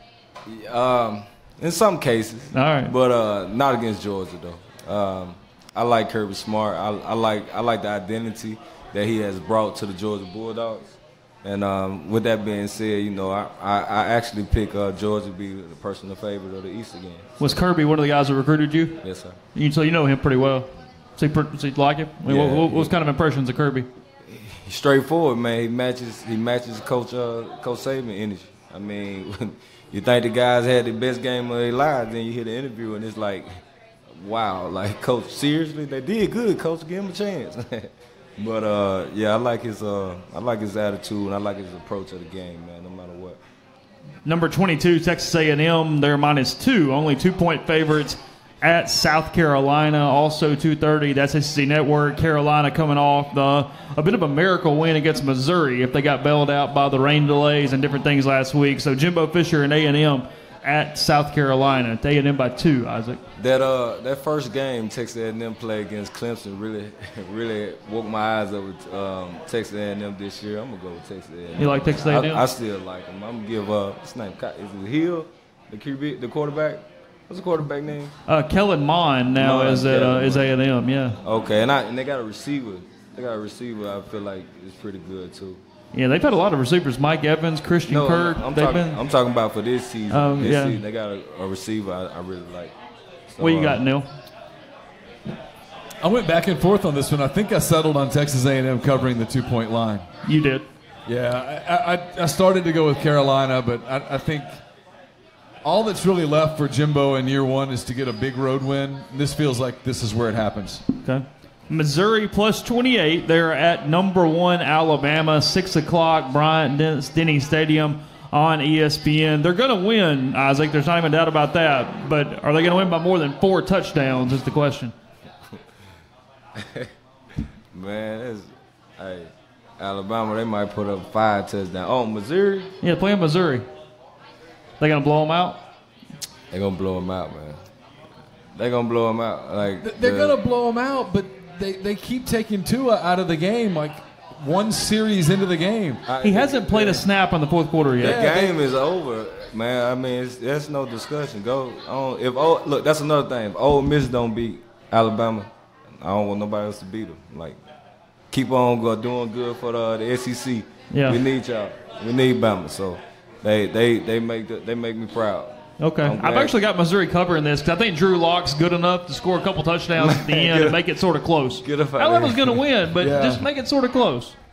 Um, in some cases. All right. But uh, not against Georgia though. Um, I like Kirby Smart. I, I like I like the identity that he has brought to the Georgia Bulldogs. And um, with that being said, you know, I, I, I actually pick uh, Georgia to be the personal favorite of the East again. Was Kirby one of the guys that recruited you? Yes, sir. You, so you know him pretty well. So you, so you like him? I mean, Yeah, what, what was kind of impressions of Kirby? He's straightforward, man. He matches he matches Coach uh, Coach Saban energy. I mean, you think the guys had the best game of their lives, then you hear the interview and it's like, wow, like Coach, seriously, they did good. Coach, give him a chance. but uh, yeah, I like his uh, I like his attitude and I like his approach of the game, man. No matter what. Number 22, Texas A&M. They're minus two, only two-point favorites at South Carolina. Also 2:30. That's SEC Network. Carolina coming off the a bit of a miracle win against Missouri. If they got bailed out by the rain delays and different things last week, so Jimbo Fisher and A&M at South Carolina. It's A&M by two. Issac. That uh that first game Texas A&M play against Clemson really really woke my eyes up with um, Texas A&M this year. I'm gonna go with Texas A&M. You like Texas I- A&M? I, still like them. I'm gonna give uh what's his name? Is it Hill? The QB, the quarterback. What's the quarterback name? Uh, Kellen Mond now Mond, is at uh, is A&M. Yeah. Okay, and I and they got a receiver. They got a receiver. I feel like is pretty good too. Yeah, they've had a lot of receivers. Mike Evans, Christian No, Kirk. I'm they've talking. been. I'm talking about for this season. Oh, this yeah. season, they got a, a receiver I, I really like. So, what you uh, got, Neal? I went back and forth on this one. I think I settled on Texas A&M covering the two-point line. You did. Yeah, I, I, I started to go with Carolina, but I, I think all that's really left for Jimbo in year one is to get a big road win. This feels like this is where it happens. Okay. Missouri plus 28. They're at number one Alabama, 6 o'clock, Bryant Denny Stadium on E ESPN. They're going to win, Issac. There's not even a doubt about that. But are they going to win by more than four touchdowns? Is the question. Man, that's, hey, Alabama, they might put up five touchdowns. Oh, Missouri, Yeah, playing Missouri. They going to blow them out? They're gonna blow them out, man. They're gonna blow them out. Like They're the- gonna blow them out, but they, they keep taking Tua out of the game like one series into the game. I- He hasn't played a snap on the fourth quarter yet. Yeah, game is over, man. I mean, it's, that's no discussion. Go on. If oh, look, that's another thing. If Ole Miss don't beat Alabama, I don't want nobody else to beat them. Like, keep on go, doing good for the, the SEC. Yeah. we need y'all. We need Bama. So they they they make the, they make me proud. Okay. I'm I've actually got Missouri covering this because I think Drew Lock's good enough to score a couple touchdowns at the end and make it sort of close. get a foul. Alabama's going to win, but Yeah. just make it sort of close.